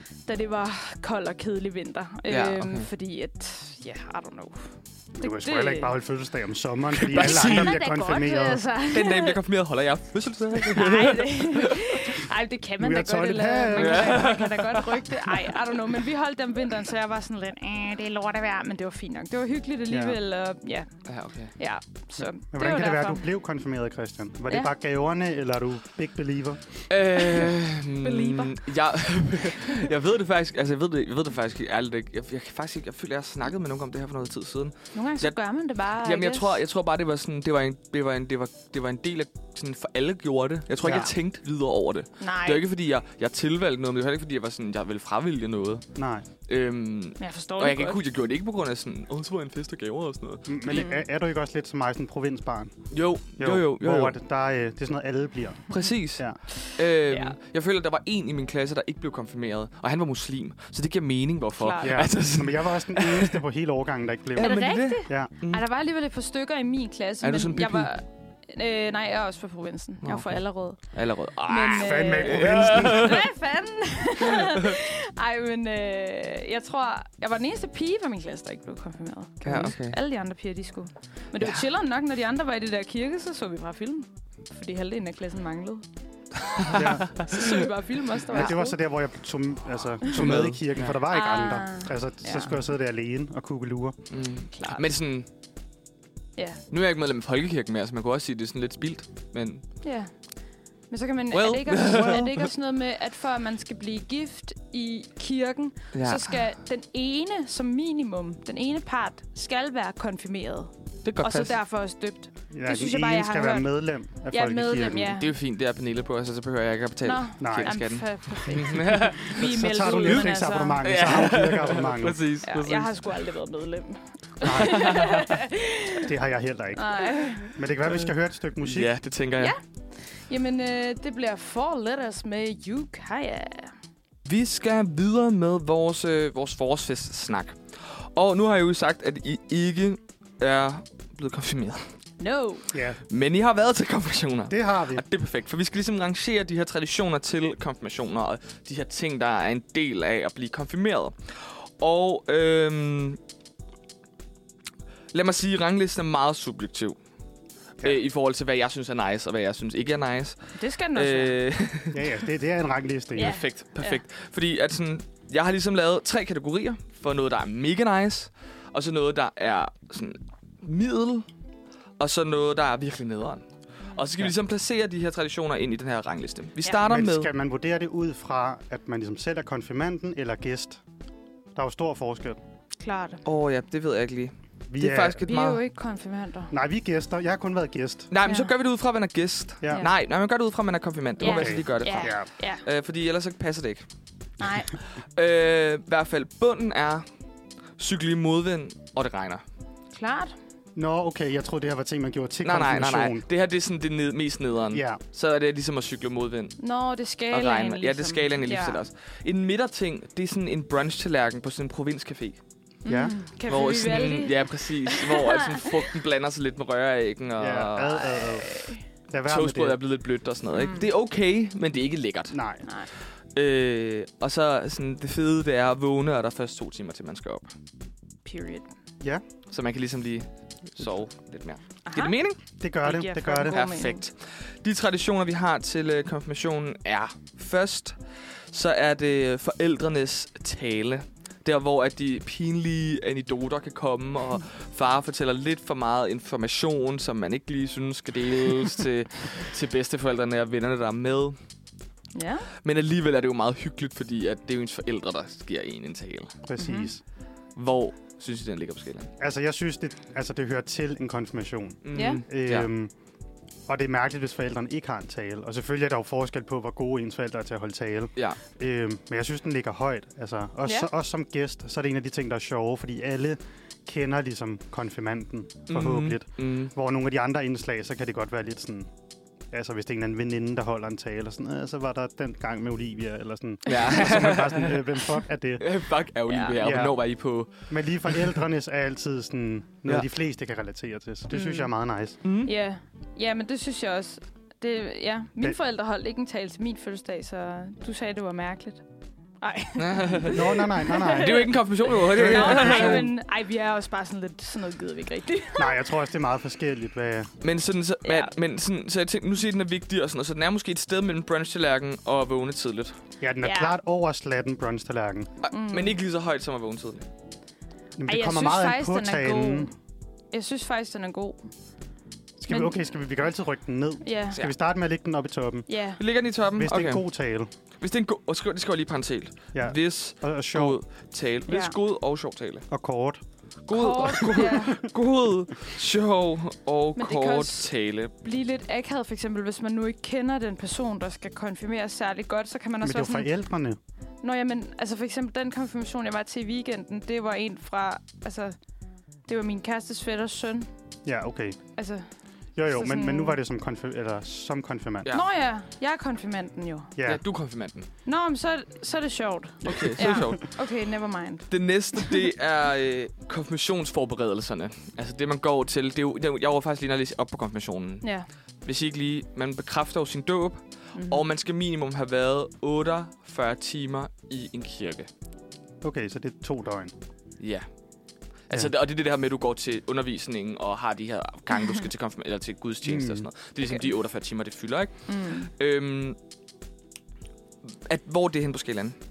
da det var kold og kedelig vinter. Ja, Øhm, okay. Fordi at, ja, I don't know. Du kan sgu heller ikke bare holde fødselsdag om sommeren, fordi Bare alle sige- andre bliver konfirmeret. Den dag, jeg bliver konfirmeret, holder jeg fødselsdag. Nej, det, ej, det kan man We da are godt. toilet Eller, man, kan, pads. da- man kan da godt rykke det. Ej, I don't know. Men vi holdt dem vinteren, så jeg var sådan lidt, "Øh, det er lort at være, men det var fint nok. Det var hyggeligt alligevel, og ja, Ja, okay. ja. Så Men det hvordan var kan det være, derfor. at du blev konfirmeret, Christian? Var det Ja. bare gaverne, eller er du big believer? Øh, Belieber. Jeg, jeg ved det faktisk, altså jeg ved det, jeg ved det faktisk ærligt ikke. Jeg, jeg kan faktisk ikke, jeg føler, jeg har snakket med nogen om det her for noget tid siden. Nogle gange så Jeg- gør man det bare. Ah, I Jamen, jeg guess. tror, jeg tror bare, det var sådan, det var en, det var en, det var, det var en del af, sådan, for alle gjorde det. Jeg tror ikke, Ja. jeg tænkte videre over det. Nej, Det er ikke, fordi jeg, jeg tilvalgte noget, men det var heller ikke, fordi jeg var sådan, jeg ville fravælge noget. Nej. Øhm, men jeg forstår og jeg det kan ikke godt. huske, jeg gjorde det ikke på grund af sådan, åh, oh, så var jeg en fest og gaver og sådan noget. Men Mm. er, er du ikke også lidt som mig, sådan en provinsbarn? Jo, jo, jo, jo. jo, Hvor at der, er, øh, det er sådan noget, alle bliver. Præcis. Ja. Øhm, Ja. Jeg føler, at der var en i min klasse, der ikke blev konfirmeret, og han var muslim, så det giver mening, hvorfor. Klart. Ja. Altså, sådan, Men jeg var også den eneste på hele årgangen, der ikke blev. Er det men det- rigtigt? Ja. Ej, der var alligevel et par stykker i min Mm. klasse. Er du men sådan en jeg bipige? var, øh, nej, jeg er også fra provinsen. Jeg er fra Okay. Allerød. allerede. Ah, Men, Fandme ikke øh, provinsen. Hvad fanden? Ej, men øh, jeg tror, jeg var den eneste pige fra min klasse, der ikke blev konfirmeret. Kan Ja, jeg huske. okay. Alle de andre piger, de skulle. Men det var Ja. chilleren nok, når de andre var i det der kirke, så så vi bare film. Fordi halvdelen af klassen manglede. Ja. Så så vi bare film også, der var Ja, i det var så skole. der, hvor jeg tog, altså, tog med i kirken, Ja. for der var ikke Ah. andre. Altså, så Ja. skulle jeg sidde der alene og kugle lure. mm, Klart. men sådan, Ja. nu er jeg ikke medlem af Folkekirken mere, så man kunne også sige, at det er sådan lidt spildt. Men Ja. Men så kan man, well. er, Well. det ikke også, er det ikke også noget med, at for at man skal blive gift i kirken, ja. så skal den ene som minimum, den ene part, skal være konfirmeret. det kan godt Og så passe. derfor også døbt. Ja, synes den jeg bare, jeg ene har skal være hørt. medlem af Ja, medlem, folkekirken. ja. Det er jo fint, det er Pernille på, altså, så behøver jeg ikke at betale. Nå, Nej. kirken. jamen, Skatten. fa- perfekt. Vi er Så meldt tager du ud, men altså- Netflix-abonnementet, så har du kirkeabonnementet. Præcis, præcis. Ja, jeg har sgu aldrig været medlem. Det har jeg heller ikke. Nej. Men det kan være, at vi skal høre et stykke musik. Ja, det tænker jeg. Jamen, øh, det bliver Four Letters med Yukaya. Vi skal videre med vores, øh, vores forårsfest-snak. Og nu har jeg jo sagt, at I ikke er blevet konfirmeret. No. ja, Men I har været til konfirmationer. det har vi. Og det er perfekt, for vi skal ligesom rangere de her traditioner til konfirmationer, og de her ting, der er en del af at blive konfirmeret. Og øhm, lad mig sige, ranglisten er meget subjektiv. Ja. Ja. Øh, I forhold til, hvad jeg synes er nice, og hvad jeg synes ikke er nice. Det skal den også være. Øh, Ja, ja, det, det er en rangliste. Ja. Ja. perfekt, perfekt. Ja. Fordi at sådan, jeg har ligesom lavet tre kategorier for noget, der er mega nice, og så noget, der er sådan middel, og så noget, der er virkelig nederen. Og så skal ja. Ja. vi ligesom placere de her traditioner ind i den her rangliste. Vi starter Men med... skal man vurdere det ud fra, at man ligesom selv er konfirmanden eller gæst? Der er jo stor forskel. Klart. Åh oh, ja, det ved jeg ikke lige. Vi det er faktisk et Vi er meget... jo ikke konfirmander. Nej, vi er gæster. Jeg har kun været gæst. Nej, men Ja. så gør vi det ud fra, at man er gæst. Ja. Ja. Nej, nej, man gør det ud fra, at man er konfirmand. Det må Ja. man altså lige gøre det Ja. fra. ja. Ja, Øh, fordi ellers så passer det ikke. nej. Øh, I hvert fald, bunden er cykel i modvind, og det regner. Klart. Nå, okay. Jeg troede, det her var ting, man gjorde til Nej, nej, nej, konfirmation. nej. Det her det er sådan det ned, mest nederen. Ja, Så er det ligesom at cykle i modvind Nå, det er og skalaen. ligesom. regn. Ja, det er skalaen i Ja. livsstil også. En midterting, det er sådan en brunch-tallerken på sådan en provinscafé. ja. Mm. Kan vi sådan, ja, præcis. hvor at sådan, frugten blander sig lidt med røræggen, og ja. Ad, ad, ad. Lad være med toastbrød er det. blevet lidt blødt og sådan noget. Ikke? Mm. Det er okay, men det er ikke lækkert. Nej. Nej. Øh, og så sådan, det fede, det er at vågne, og der er først to timer, til man skal op. Period. Ja. Så man kan ligesom lige sove lidt mere. Aha. Giver det mening? Det gør Det det, giver det gør fandme det. god mening. Perfekt. De traditioner, vi har til øh, konfirmationen er først, så er det øh, forældrenes tale. Der, hvor at de pinlige anekdoter kan komme, og far fortæller lidt for meget information, som man ikke lige synes skal deles til, til bedsteforældrene og vennerne, der er med. Ja. Men alligevel er det jo meget hyggeligt, fordi at det er jo ens forældre, der giver en en tale. Præcis. Hvor synes I, den ligger på skalaen? Altså, jeg synes, det, altså, det hører til en konfirmation. Mm, Ja. ja. Øhm, Og det er mærkeligt, hvis forældrene ikke har en tale. Og selvfølgelig er der jo forskel på, hvor gode ens forældre er til at holde tale. Ja. Øhm, men jeg synes, den ligger højt. Altså, også, Ja. ja. også som gæst, så er det en af de ting, der er sjove, fordi alle kender ligesom konfirmanden, Mhm. forhåbentlig. Mm-hmm. Mm, mm. Hvor nogle af de andre indslag, så kan det godt være lidt sådan... Altså, hvis det er en eller anden veninde, der holder en tale, og sådan, "Øh, så var der den gang med Olivia, eller sådan. Ja. Og så er man bare sådan, "Øh, hvem fuck er det? Øh, Fuck, er Olivia, Ja. og Ja. hvornår var I på? Men lige forældrenes er altid sådan noget, Ja. ja. de fleste kan relatere til, så det mm. synes Mm. jeg er meget nice. Mm. Ja. ja, men det synes jeg også. Det, ja. Mine Det- forældre holdt ikke en tale til min fødselsdag, så du sagde, det var mærkeligt. Nej. Nå, nej, nej, nej, nej. det er jo ikke en konfirmation, jo. Det er jo ikke en nej, konfirmation. men ej, vi er også bare sådan lidt, sådan noget gider vi ikke rigtigt. Nej, jeg tror også, det er meget forskelligt, hvad... Men, sådan, så, Ja. ja. men sådan, så jeg tænkte, nu siger I, den er vigtig, og sådan, og så den er måske et sted mellem brunch og at vågne tidligt. Ja, den er Ja. ja. klart over slatten, brunch-tallerken. Mm. Men ikke lige så højt som at vågne tidligt. Jamen, Ej, det jeg kommer synes meget an faktisk, på den er god. talen. Jeg synes faktisk, den er god. Skal vi, Men- okay, skal vi, vi kan jo altid rykke den ned. Ja. Mm. Skal vi starte med at lægge den op i toppen? Ja. Vi ligger den i toppen. Hvis okay. okay. det er en god tale. Hvis det er en god... Og skriv, det skal jeg lige parentelt. Ja. Ja. Hvis Og, og sjov god tale. Hvis Ja. god og sjov tale. og kort. God, og, Kort, ja. god sjov og Men det kan kort også- tale. Blive lidt akavet, for eksempel, hvis man nu ikke kender den person, der skal konfirmeres særlig godt, så kan man Men også det er være jo sådan... forældrene. Nå, jamen, altså for eksempel den konfirmation, jeg var til i weekenden, det var en fra, altså, det var min kærestes fætters søn. Ja, okay. Altså, Jo, jo, Så men, men sådan- nu var det som, konfir- eller, som konfirmand. Ja. ja. nå ja, jeg er konfirmanden jo. Ja, Ja. ja ja. du er konfirmanden. Nå, men så, så er det sjovt. Okay, så er Ja. det sjovt. Okay, never mind. Det næste, det er øh, konfirmationsforberedelserne. Altså det, man går til. Det er jo, det- jeg var faktisk lige når jeg læste op på konfirmationen. Ja. Hvis I ikke lige, man bekræfter jo sin dåb, Mm-hmm. og man skal minimum have været 48 timer i en kirke. Okay, så det er to døgn. Ja. Altså, Ja. ja. og det er det her med, at du går til undervisningen og har de her gange, du skal til, konfirm- eller til gudstjeneste mm. og Mm. sådan noget. Det er ligesom Okay. okay. de 48 timer, det fylder, ikke? mm. Øhm, at, hvor er det hen på skalaen?